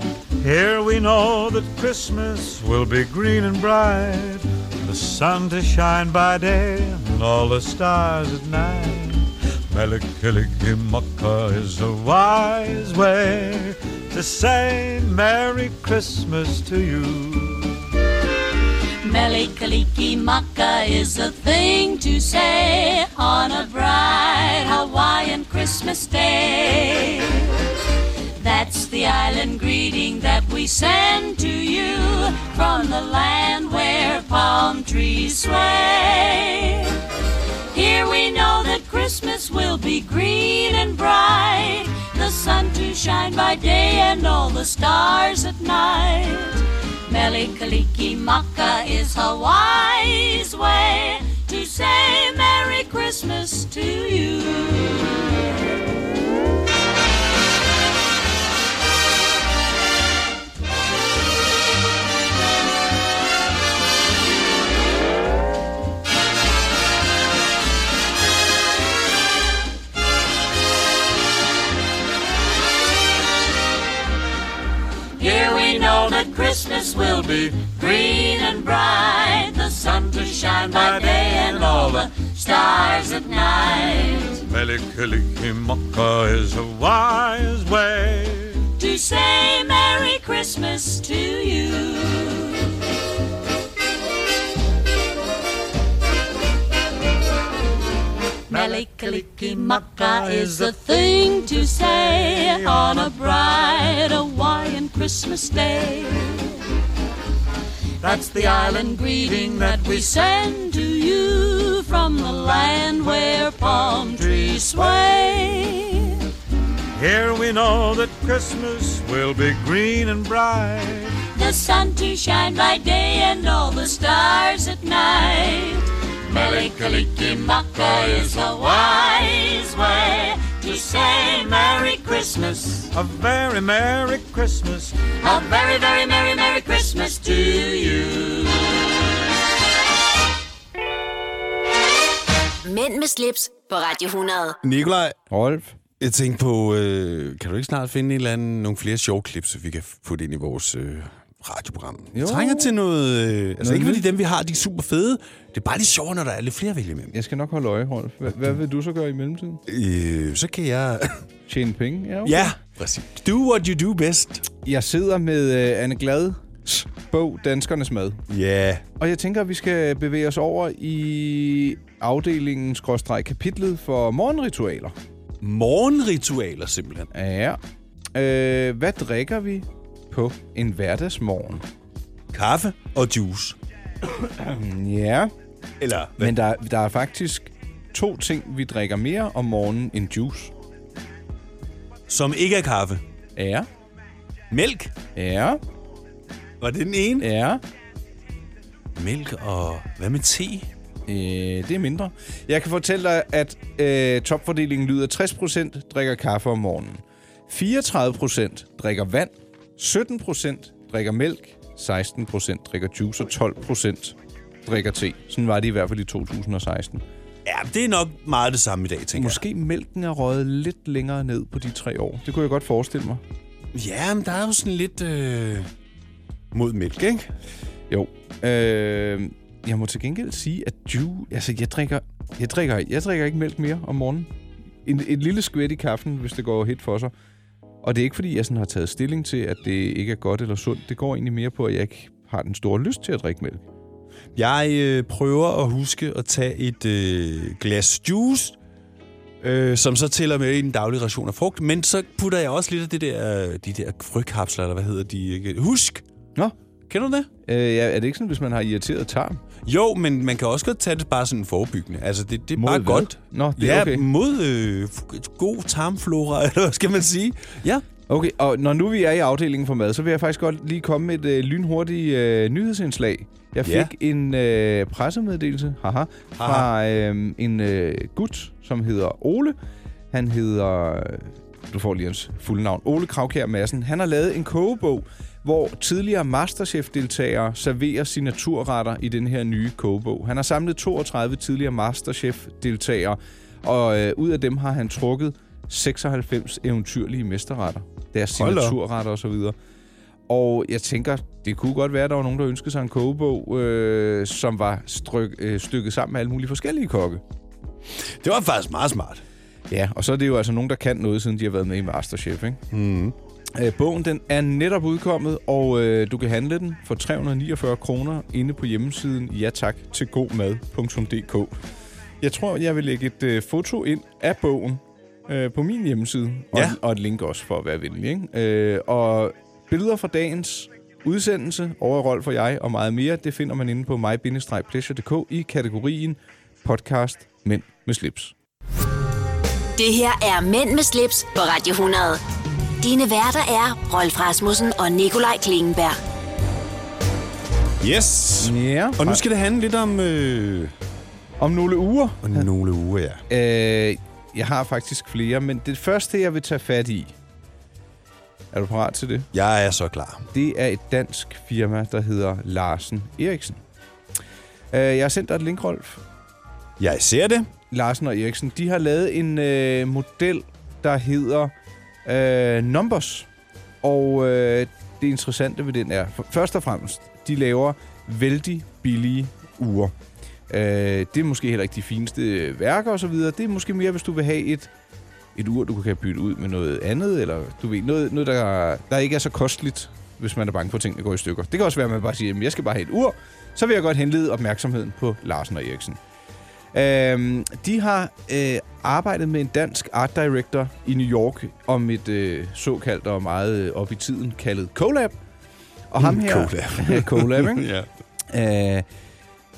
Here we know that Christmas will be green and bright, the sun to shine by day and all the stars at night. Melikilikimaka is a wise way to say Merry Christmas to you. Melikaliki maka is a thing to say on a bright Hawaiian Christmas day. That's the island greeting that we send to you from the land where palm trees sway. Here we know that Christmas will be green and bright, the sun to shine by day and all the stars at night. Melikaliki Maka is Hawaii's way to say Merry Christmas to you. Here we know that Christmas will be green and bright, the sun to shine by day and all the stars at night. Melikilikimaka is a wise way To say Merry Christmas to you. Melikilikimaka is a thing to say on a bright Hawaiian Christmas day. That's the island greeting that we send to you from the land where palm trees sway. Here we know that Christmas will be green and bright. The sun to shine by day and all the stars at night. Melikilikimaka is a wise way to say Merry Christmas. A very Merry Christmas. A very, very Merry, Merry Christmas to you. Mænd med slips på Radio 100. Nikolaj. Rolf. Jeg tænkte på, øh, kan du ikke snart finde en eller anden, nogle flere sjove klip, så vi kan putte ind i vores øh, radioprogram? Jo. Jeg trænger til noget... Øh, altså Noget ikke fordi nyt. dem, vi har, de er super fede. Det er bare de sjove, når der er lidt flere at vælge imellem. Jeg skal nok holde øje, Rolf. Hva- Hvad vil du så gøre i mellemtiden? Øh, så kan jeg... Tjene penge? Ja, okay. Ja, præcis. Do what you do best. Jeg sidder med øh, Anne Glad bog Danskernes Mad. Ja. Og jeg tænker, at vi skal bevæge os over i afdelingen skråstreg kapitlet for morgenritualer. Morgenritualer simpelthen. Ja. Øh, hvad drikker vi på en hverdagsmorgen? Kaffe og juice. ja. Eller hvad? Men der, der er faktisk to ting, vi drikker mere om morgenen end juice. Som ikke er kaffe. Ja. Mælk. Ja. Var det den ene? Ja. Mælk og... Hvad med te? Øh, det er mindre. Jeg kan fortælle dig, at øh, topfordelingen lyder 60% drikker kaffe om morgenen, 34% drikker vand, 17% drikker mælk, 16% drikker juice og 12% drikker te. Sådan var det i hvert fald i 2016. Ja, det er nok meget det samme i dag, tænker Måske mælken er røget lidt længere ned på de tre år. Det kunne jeg godt forestille mig. jeg. Ja, men der er jo sådan lidt... Øh... Mod mælk, ikke? Jo. Øh, jeg må til gengæld sige, at ju, altså, jeg drikker, jeg, drikker, jeg drikker ikke mælk mere om morgenen. En, et lille skvæt i kaffen, hvis det går helt for sig. Og det er ikke, fordi jeg sådan har taget stilling til, at det ikke er godt eller sundt. Det går egentlig mere på, at jeg ikke har den store lyst til at drikke mælk. Jeg øh, prøver at huske at tage et øh, glas juice, øh, som så tæller med i den daglige ration af frugt. Men så putter jeg også lidt af det der, øh, de der frøkapsler, eller hvad hedder de? ikke? Husk! Nå. Kender du det? Øh, ja, er det ikke sådan, hvis man har irriteret Ah, tarm? Jo, men man kan også godt tage det bare sådan forebyggende. Altså, det, det er Mod bare hvad? godt. Nå, det er ja, okay. mod øh, f- god tarmflora, eller hvad skal man sige? Ja. Okay, og når nu vi er i afdelingen for mad, så vil jeg faktisk godt lige komme med et øh, lynhurtigt øh, nyhedsindslag. Jeg fik Ja. en øh, pressemeddelelse haha, fra øh, en øh, gut, som hedder Ole. Han hedder, øh, du får lige hans fulde navn, Ole Kravkær Madsen. Han har lavet en kogebog, hvor tidligere Masterchef-deltagere serverer signaturretter i den her nye kogebog. Han har samlet 32 tidligere Masterchef-deltagere, og øh, ud af dem har han trukket 96 eventyrlige mesterretter. Deres Hold da op. signaturretter osv. Og jeg tænker, det kunne godt være, at der var nogen, der ønskede sig en kogebog, øh, som var stryk, øh, stykket sammen med alle mulige forskellige kokke. Det var faktisk meget smart. Ja, og så er det jo altså nogen, der kan noget, siden de har været med i Masterchef, ikke? Mm. Øh, bogen den er netop udkommet, og øh, du kan handle den for 349 kroner inde på hjemmesiden ja tak til godmad.dk. Jeg tror, jeg vil lægge et øh, foto ind af bogen øh, på min hjemmeside, og, Ja. og et link også for at være venlig. Ikke? Øh, og billeder fra dagens udsendelse over Rolf og jeg og meget mere, det finder man inde på mig-pleasure.dk i kategorien podcast Mænd med slips. Det her er Mænd med slips på Radio 100. Dine værter er Rolf Rasmussen og Nikolaj Klingenberg. Yes! Ja. Og nu skal det handle lidt om... Øh... Om nogle uger. Og nogle uger, ja. Øh, jeg har faktisk flere, men det første, jeg vil tage fat i... Er du parat til det? Jeg er så klar. Det er et dansk firma, der hedder Larsen Eriksen. Øh, jeg har sendt dig et link, Rolf. Jeg ser det. Larsen og Eriksen, de har lavet en øh, model, der hedder øh, Numbers. Og øh, det interessante ved den er, for, først og fremmest, de laver vældig billige uger. Øh, det er måske heller ikke de fineste øh, værker osv. Det er måske mere, hvis du vil have et, et ur, du kan bytte ud med noget andet, eller du ved, noget, noget der, der ikke er så kosteligt, hvis man er bange for, at tingene går i stykker. Det kan også være, at man bare siger, at jeg skal bare have et ur. Så vil jeg godt henlede opmærksomheden på Larsen og Eriksen. Øhm, de har øh, arbejdet med en dansk art director i New York om et øh, såkaldt og meget øh, op i tiden kaldet collab. Og ham Mm, her... collab. collab, ikke? ja. Øh,